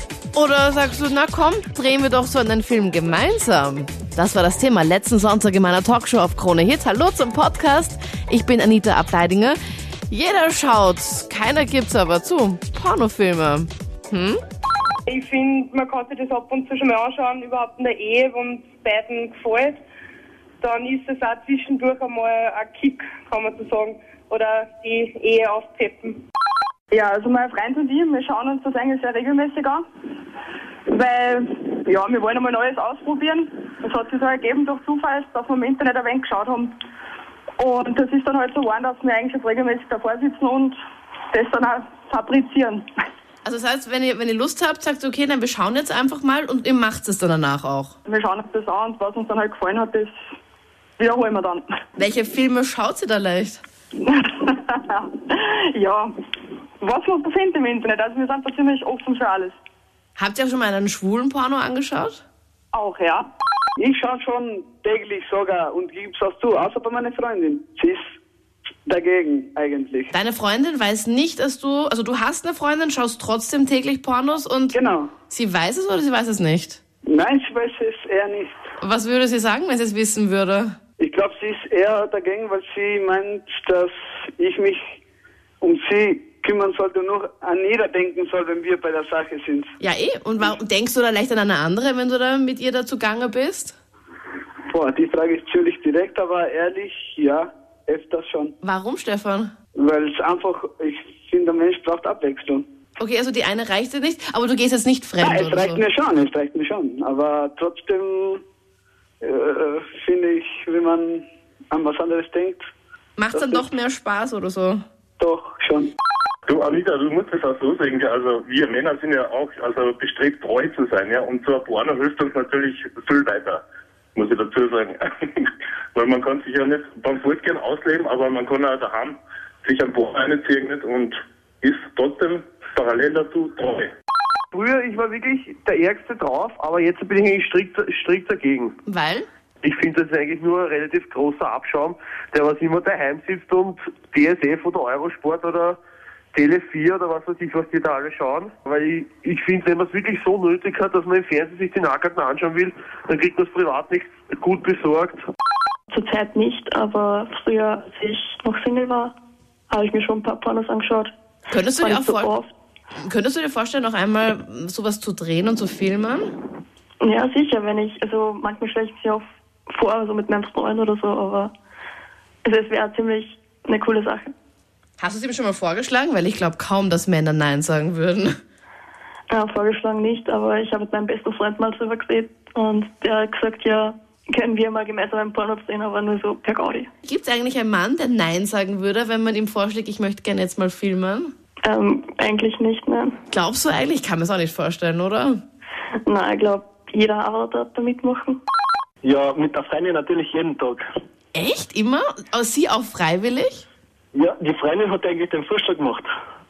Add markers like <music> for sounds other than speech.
Oder sagst du, na komm, drehen wir doch so einen Film gemeinsam. Das war das Thema letzten Sonntag in meiner Talkshow auf Krone Hit. Hallo zum Podcast. Ich bin Anita Abteidinger. Jeder schaut, keiner gibt's aber zu. Pornofilme. Ich finde, man kann sich das ab und zu schon mal anschauen, überhaupt in der Ehe, wenn es beiden gefällt. Dann ist es auch zwischendurch einmal ein Kick, kann man so sagen. Oder die Ehe aufpeppen. Ja, also mein Freund und ich, wir schauen uns das eigentlich sehr regelmäßig an, weil ja, wir wollen einmal Neues ausprobieren. Das hat sich so ergeben durch Zufall, dass wir im Internet ein wenig geschaut haben. Und das ist dann halt so geworden, dass wir eigentlich jetzt regelmäßig davor sitzen und das dann auch fabrizieren. Also das heißt, wenn ihr, wenn ihr Lust habt, sagt ihr, okay, dann wir schauen jetzt einfach mal und ihr macht es dann danach auch. Wir schauen uns das an und was uns dann halt gefallen hat, das wiederholen wir dann. <laughs> Welche Filme schaut ihr da leicht? ja, was man so findet im Internet, also wir sind da ziemlich offen für alles. Habt ihr auch schon mal einen schwulen Porno angeschaut? Auch, ja. Ich schaue schon täglich sogar und gib's auch zu, außer bei meiner Freundin. Sie ist dagegen eigentlich. Deine Freundin weiß nicht, dass du, also du hast eine Freundin, schaust trotzdem täglich Pornos und Genau. sie weiß es oder sie weiß es nicht? Nein, ich weiß es eher nicht. Was würde sie sagen, wenn sie es wissen würde? Ich glaube, sie ist eher dagegen, weil sie meint, dass ich mich um sie kümmern sollte und nur an ihr denken soll, wenn wir bei der Sache sind. Ja, eh. Und warum denkst du da leicht an eine andere, wenn du da mit ihr da zugange bist? Boah, die Frage ist ziemlich direkt, aber ehrlich, ja, öfters schon. Warum, Stefan? Weil es einfach, ich finde, der Mensch braucht Abwechslung. Okay, also die eine reicht dir nicht, aber du gehst jetzt nicht fremd Ja, es oder reicht so. mir schon, es reicht mir schon. Aber trotzdem äh, finde ich, wenn man an was anderes denkt, Macht dann doch mehr Spaß oder so. doch schon. Du, Anita, du musst es auch so sehen, ja, also wir Männer sind ja auch also bestrebt, treu zu sein, ja, und so ein Porno hilft uns natürlich viel weiter, muss ich dazu sagen. <laughs> Weil man kann sich ja nicht beim Fortgehen ausleben, aber man kann auch daheim sich ein Porno einziehen nicht, und ist trotzdem parallel dazu treu. Früher, ich war wirklich der Ärgste drauf, aber jetzt bin ich eigentlich strikt, strikt dagegen. Weil? Ich finde, das ist eigentlich nur ein relativ großer Abschaum, der was immer daheim sitzt und DSF oder Eurosport oder Tele 4 oder was weiß ich, was die da alle schauen. Weil ich, ich finde, wenn man es wirklich so nötig hat, dass man im Fernsehen sich die Nackerten anschauen will, dann kriegt man es privat nicht gut besorgt. Zurzeit nicht, aber früher, als ich noch Single war, habe ich mir schon ein paar Pornos angeschaut. Könntest du, War dir auch nicht so vor- oft. könntest du dir vorstellen, noch einmal sowas zu drehen und zu filmen? Ja, sicher, wenn ich, also manchmal stelle ich mich auch vor, so mit meinem Freund oder so, aber also es wäre ziemlich eine coole Sache. Hast du es ihm schon mal vorgeschlagen? Weil ich glaube kaum, dass Männer Nein sagen <laughs> würden. Ja, vorgeschlagen nicht, aber ich habe mit meinem besten Freund mal drüber geredet und der hat gesagt, ja, können wir mal gemeinsam einen Porno sehen, aber nur so per Gaudi. Gibt es eigentlich einen Mann, der Nein sagen würde, wenn man ihm vorschlägt, ich möchte gerne jetzt mal filmen? Ähm, eigentlich nicht, ne? Glaubst du eigentlich? Kann man es auch nicht vorstellen, oder? Na, ich glaube, jeder Arbeiter hat da mitmachen. Ja, mit der Freundin natürlich jeden Tag. Echt? Immer? Aber sie auch freiwillig? Ja, die Freundin hat eigentlich den Vorschlag gemacht.